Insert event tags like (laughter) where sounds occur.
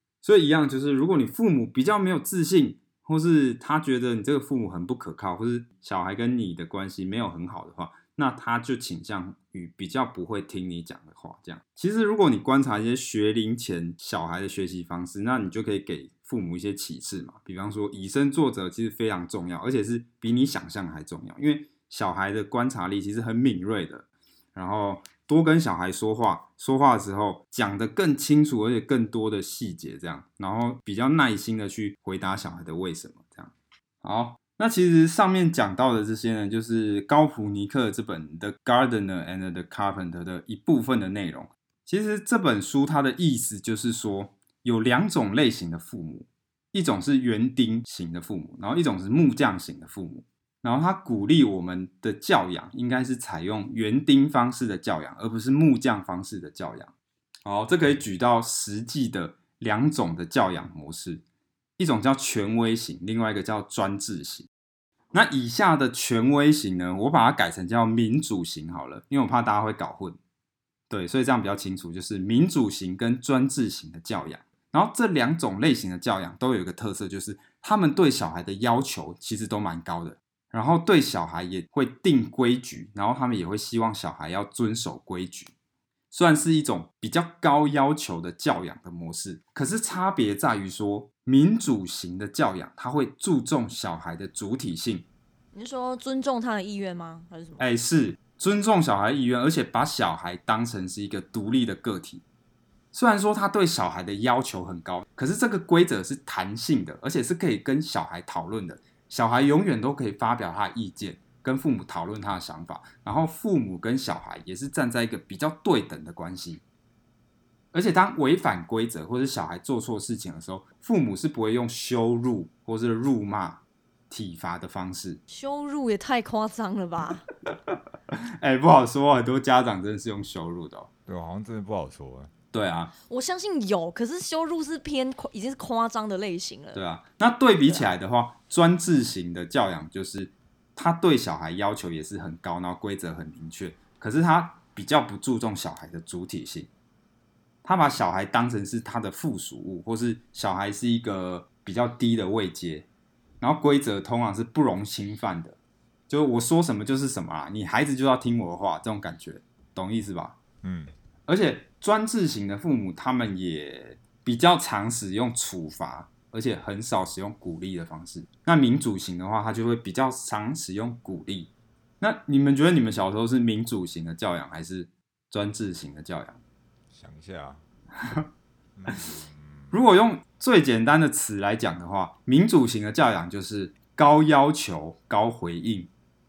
所以一样就是如果你父母比较没有自信，或是他觉得你这个父母很不可靠，或是小孩跟你的关系没有很好的话，那他就倾向于比较不会听你讲的话。这样，其实如果你观察一些学龄前小孩的学习方式，那你就可以给父母一些启示嘛。比方说，以身作则其实非常重要，而且是比你想象还重要，因为小孩的观察力其实很敏锐的。然后多跟小孩说话，说话的时候讲得更清楚，而且更多的细节，这样，然后比较耐心的去回答小孩的为什么，这样。好，那其实上面讲到的这些呢，就是高普尼克这本《The Gardener and the Carpenter》的一部分的内容。其实这本书它的意思就是说，有两种类型的父母，一种是园丁型的父母，然后一种是木匠型的父母。然后他鼓励我们的教养应该是采用园丁方式的教养，而不是木匠方式的教养。好，这可以举到实际的两种的教养模式，一种叫权威型，另外一个叫专制型。那以下的权威型呢，我把它改成叫民主型好了，因为我怕大家会搞混。对，所以这样比较清楚，就是民主型跟专制型的教养。然后这两种类型的教养都有一个特色，就是他们对小孩的要求其实都蛮高的。然后对小孩也会定规矩，然后他们也会希望小孩要遵守规矩，算是一种比较高要求的教养的模式。可是差别在于说，民主型的教养，它会注重小孩的主体性，你是说尊重他的意愿吗？还是什么？哎，是尊重小孩意愿，而且把小孩当成是一个独立的个体。虽然说他对小孩的要求很高，可是这个规则是弹性的，而且是可以跟小孩讨论的。小孩永远都可以发表他的意见，跟父母讨论他的想法，然后父母跟小孩也是站在一个比较对等的关系。而且，当违反规则或者小孩做错事情的时候，父母是不会用羞辱或是辱骂、体罚的方式，羞辱也太夸张了 (laughs) 吧！哎、不好说，很多家长真的是用羞辱的、哦。对，好像真的不好说。对啊，我相信有，可是羞辱是偏夸已经是夸张的类型了。对啊。那对比起来的话，专制型的教养就是他对小孩要求也是很高，然后规则很明确，可是他比较不注重小孩的主体性，他把小孩当成是他的附属物，或是小孩是一个比较低的位阶，然后规则通常是不容侵犯的，就是我说什么就是什么啊，你孩子就要听我的话，这种感觉，懂意思吧？嗯，而且专制型的父母他们也比较常使用处罚，而且很少使用鼓励的方式。那民主型的话，他就会比较常使用鼓励。那你们觉得你们小时候是民主型的教养还是专制型的教养？想一下，啊如果用最简单的词来讲的话，民主型的教养就是高要求、高回应；